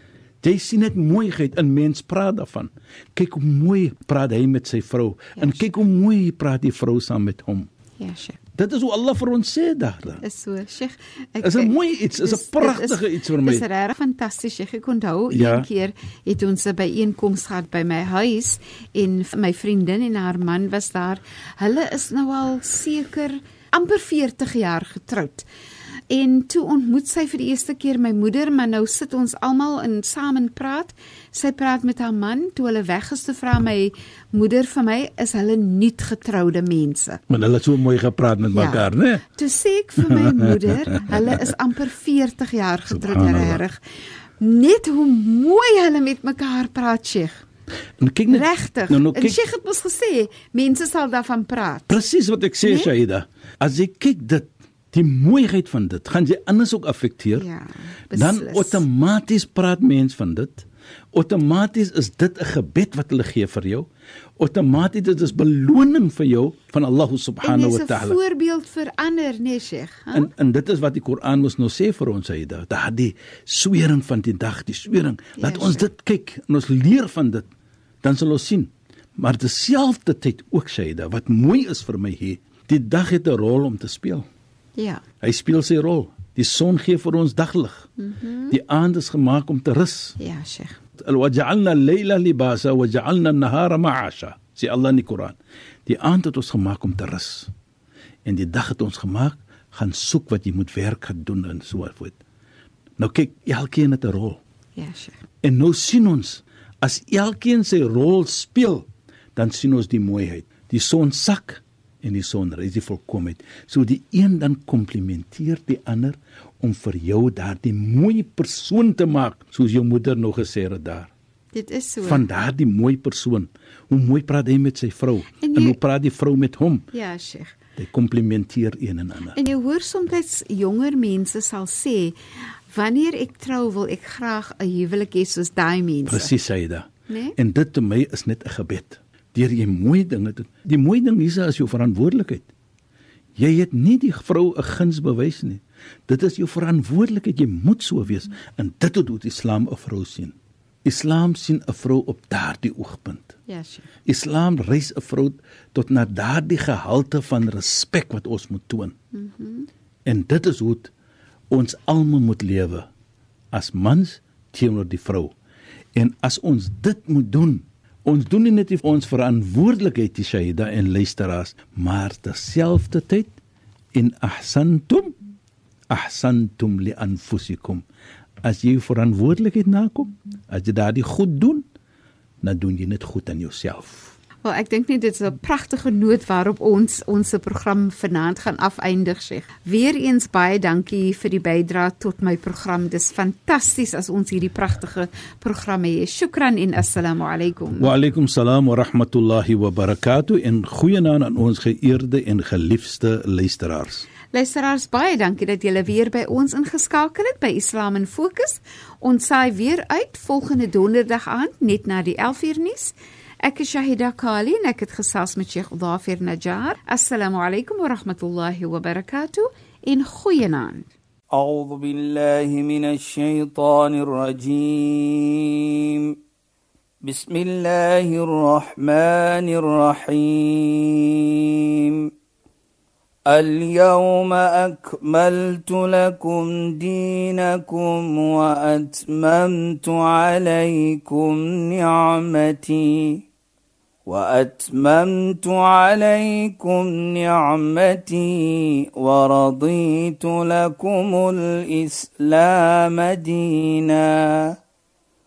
Jy sien net mooiheid in mens praat daarvan. Kyk hoe mooi praat hy met sy vrou yes. en kyk hoe mooi praat die vrou saam met hom. Ja, Sheikh. Dit is hoe Allah vir ons sê daar. Is so, Sheikh. Ek Is 'n mooi iets, is 'n pragtige iets vir my. Dis regtig fantasties. Sheikh. Ek onthou Ja. een keer het ons 'n byeenkoms gehad by my huis en my vriendin en haar man was daar. Hulle is nou al seker amper 40 jaar getroud. En toe ontmoet sy vir die eerste keer my moeder, maar nou sit ons almal in saam en praat. Sy praat met haar man. Toe hulle weg is, toe vra my moeder vir my, is hulle nuut getroude mense? Maar hulle het so mooi gepraat met Ja. mekaar, né? Toe sê ek vir my moeder, hulle is amper 40 jaar getroud Subhanallah. reg. Net hoe mooi hulle met mekaar praat, Sheikh. En kyk net Regtig. Nou nou en Sheikh het mos gesê, mense sal daarvan praat. presies wat ek sê, Nee? Shaida. As jy kyk dit, die mooiheid van dit, gaan jy anders ook affekteer. Ja. dan beslis. outomaties praat mens van dit. Outomaties is dit 'n gebed wat hulle gee vir jou. Outomaties dit is beloning vir jou van Allah subhanahu wa 'n ta'ala. voorbeeld vir ander, nee, Sheikh. hè? En en dit is wat die Koran ons nou sê vir ons Shaida. Daardie swering van die dag, die swering. Laat Ja, ons Sheikh. dit kyk en ons leer van dit. Dan sal ons sien. Maar terselfdertyd ook Shaida, wat mooi is vir my hier, die dag het 'n rol om te speel. Ja. Hy speel sy rol. Die son gee vir ons daglig. Mm -hmm. Die aand is gemaak om te rus. Ja, Sheikh. Al-waja'alna al-layla libasa wa ja'alna an-nahara ma'asha. Sê Allah in die Koran. Die aand het ons gemaak om te rus. En die dag het ons gemaak gaan soek wat jy moet werk gaan doen en so voort. Nou kyk, elkeen het 'n rol. Ja, Sheikh. En nou sien ons as elkeen sy rol speel, dan sien ons die mooiheid. Die son sak, en die son ry die volkomheid so die een dan komplimenteer die ander om vir jou daardie mooi persoon te maak soos jou moeder nog gesê het daar Dit is so. van daardie mooi persoon. Hoe mooi praat hy met sy vrou En jy- en hoe praat die vrou met hom? Ja, Sheikh. Hy komplimenteer een en ander. En jy hoor soms jonger mense sal sê, wanneer ek trou wil ek graag 'n huwelik hê soos daai mense. Presies Saida. Nee? En dit te my is net 'n gebed. Deur jy mooi dinge doen. Die mooi ding hier is jou verantwoordelikheid. Jy het nie die vrou 'n guns bewys nie. Dit is jou verantwoordelikheid. Jy moet so wees en dit het hoe die Islam 'n vrou sien. Islam sien 'n vrou op daardie oogpunt. Ja, Sheikh. Islam reis 'n vrou tot na daardie gehalte van respek wat ons moet toon. Mm -hmm. En dit is hoe ons almal moet lewe as mans teenoor die vrou. En as ons dit moet doen, ons doen nie net ons verantwoordelikheid die Shahida en luisteraars, maar terselfdertyd in ahsantum ahsantum li anfusikum. As jy verantwoordelikheid nakom, as jy daardie goed doen, dan doen jy net goed aan jouself. Wel, ek dink net dit is 'n pragtige noot waarop ons ons program vanaand gaan afeindig, sê. Weereens baie dankie vir die bydrae tot my program. Dis fantasties as ons hierdie pragtige programme het. Shukran en assalamu alaykum. Wa alaykum salaam wa rahmatullahi wa barakatuh en goeienaand aan ons geëerde en geliefde luisteraars. Luisteraars, baie dankie dat julle weer by ons ingeskakel het by Islam in Fokus. Ons saai weer uit volgende donderdag aand net na die 11uur nuus. أك شاهدة كالي نكت خصاص من شيخ ظافر نجار. السلام عليكم ورحمة الله وبركاته. إن خوينان. أعوذ بالله من الشيطان الرجيم. بسم الله الرحمن الرحيم. اليوم أكملت لكم دينكم وأتممت عليكم نعمتي. وأتممت عليكم نعمتي ورضيت لكم الإسلام دينا.